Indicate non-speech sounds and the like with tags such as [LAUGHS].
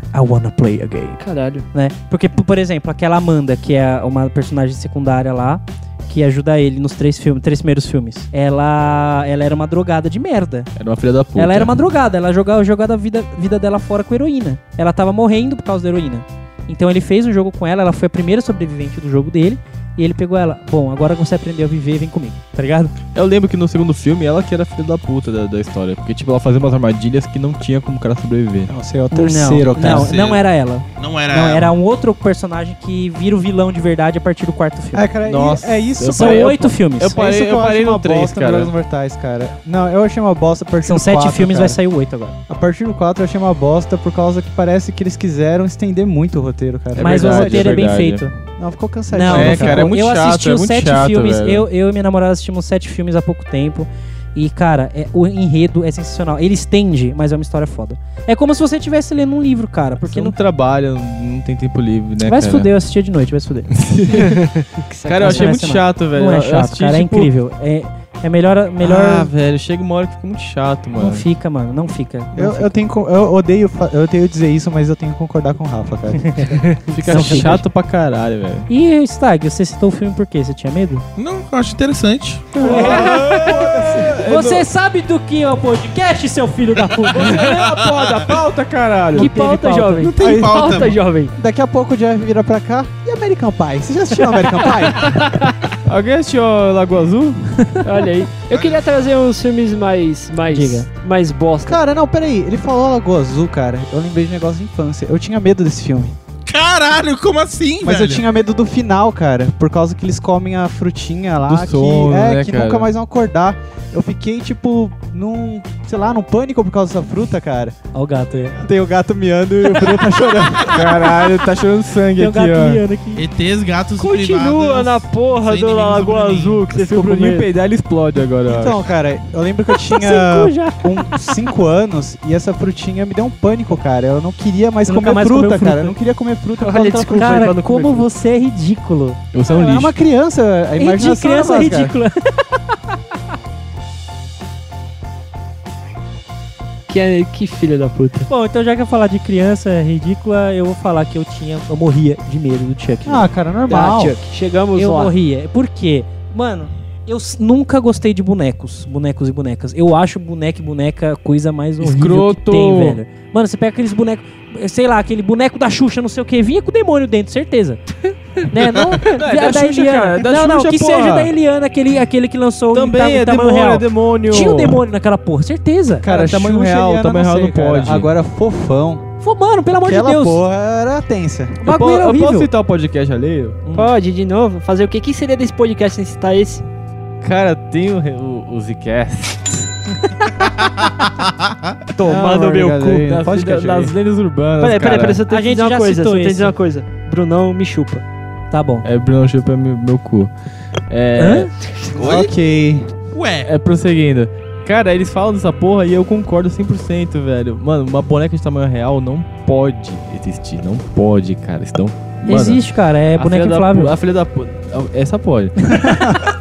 I wanna play a game. Caralho. né? Porque, p- por exemplo, aquela Amanda, que é uma personagem secundária lá, que ajuda ele nos três, filmes, três primeiros filmes. Ela, ela era uma drogada de merda. Era uma filha da puta. Ela era uma drogada, ela jogava, jogava a vida, vida dela fora com heroína. Ela tava morrendo por causa da heroína. Então ele fez um jogo com ela, ela foi a primeira sobrevivente do jogo dele. E ele pegou ela. Bom, agora que você aprendeu a viver, vem comigo, tá ligado? Eu lembro que no segundo filme ela que era filha da puta da, da história. Porque, tipo, ela fazia umas armadilhas que não tinha como o cara sobreviver. Não, você é o terceiro, não, cara. não, não era ela. Não era. Não, era um outro personagem que vira o vilão de verdade a partir do quarto filme. Ah, cara, e- Nossa, é isso eu que São parei- oito filmes. eu É parei- isso que eu eu, parei acho no uma três, bosta cara. no Jogos Mortais, cara. Não, eu achei uma bosta a partir São do sete quatro, filmes, cara. vai sair o oito agora. A partir do 4 eu achei uma bosta por causa que parece que eles quiseram estender muito o roteiro, cara. É Mas verdade, o roteiro é é, bem verdade. feito. Não, ficou cansativo. Não, É, não cara, é ficou. muito eu chato, assisti é os muito sete chato, filmes, velho. eu, eu e minha namorada assistimos sete filmes há pouco tempo. E, cara, é- o enredo é sensacional. Ele estende, mas é uma história foda. É como se você estivesse lendo um livro, cara. Porque Porque não não. trabalha, não tem tempo livre, né, vai cara? se fuder, eu assistia de noite, vai se fuder. Cara, eu achei Não é muito semana. chato, velho. não é Eu chato, assisti, cara. É tipo, incrível. É, é melhor. melhor Ah, velho, chega uma hora que fica muito chato, mano. não fica, mano. Não fica. Não Eu, fica. eu tenho, co- eu, odeio, fa- eu odeio dizer isso, mas eu tenho que concordar com o Rafa, cara. Fica Não fica. chato pra caralho, velho. E, Stag, você citou o filme por quê? Você tinha medo? Não, eu acho interessante. Você sabe do que é o podcast, seu filho [LAUGHS] da puta? a porra da pauta, caralho. Que teve pauta, pauta. jovem. Não tem Aí, pauta, pauta, mano. jovem. Daqui a pouco já vira pra cá. E American Pie? Você já assistiu American Pie? Alguém assistiu Lagoa Azul? Olha aí. Eu queria trazer uns filmes mais. mais. Diga. mais bosta. cara, não, peraí. Ele falou Lagoa Azul, cara. Eu lembrei de um negócio de infância. Eu tinha medo desse filme. Caralho, como assim, Mas eu velho? tinha medo do final, cara. Por causa que eles comem a frutinha lá. Do que, sono, é, né, que cara? nunca mais vão acordar. Eu fiquei, tipo, num. sei lá, num pânico por causa dessa fruta, cara. Olha o gato aí. Tem o gato miando e o Bruno tá chorando. [LAUGHS] Caralho, tá chorando sangue Tem o aqui, gato ó. miando aqui. ETs, gatos Continua privados. na porra sem do inimigos Lagoa por ninguém. Azul que você Se ficou o com Bruninho medo. peidar, ele explode agora, ó. Então, cara, eu lembro que eu tinha uns 5 anos e essa frutinha me deu um pânico, cara. Eu não queria mais Você nunca comer mais fruta, comeu fruta. cara. Eu não queria comer fruta. por Olha, causa desculpa aí pra Cara, não como comer. você é ridículo. Você da- é Eu um era lixo. uma criança, a Ridi- imaginação É criança era nossa, cara. ridícula. [LAUGHS] Que, é- que filha da puta. Bom, então já que eu falar de criança é ridícula, eu vou falar que eu tinha, eu morria de medo do Chuck. Ah, cara, Ah, normal. Chuck, chegamos eu lá. morria. Por quê? Mano, eu s- nunca gostei de bonecos, bonecos e bonecas. Eu acho boneco e boneca a coisa mais horrível Escroto. que tem, velho. Mano, você pega aqueles bonecos, sei lá, aquele boneco da Xuxa, não sei o que, vinha com o demônio [LAUGHS] dentro, certeza. né? Não, é da Xuxa, cara, é da não, não, Xuxa, que porra. seja da Eliana, aquele, aquele que lançou o Também Tama- é Tamanho demônio, é Tá, real. demônio. Tinha um demônio naquela porra, certeza. Cara, Cara, tamanho Xuxa e real, Ana, tamanho real sei, não cara. pode. Agora, fofão. Pô, mano, pelo amor de Aquela Deus. porra era tensa. O Eu, po- bagulho era eu posso horrível. Hum. citar o podcast alheio? Pode, de novo? Fazer o quê? O que seria desse podcast sem citar esse? tá Cara, tem o, re- o, o Zcast. Tomando Não, meu Morgan, cu. aí não Pode das, cachorro. das lendas urbanas, Peraí, peraí, cara. peraí, você tem A que gente dizer uma já coisa. Você citou tem que esse. dizer uma coisa. Brunão me chupa. Tá bom. É, Bruno chupa meu, meu cu. É, Hã? Oi? Ok. Ué. é, prosseguindo. Cara, eles falam dessa porra e eu concordo 100%, velho. Mano, uma boneca de tamanho real não pode existir. Não pode, cara. Isso não... Mano, Existe, cara. É a boneca filha da inflável. pu- A filha da puta. Essa pode. [LAUGHS]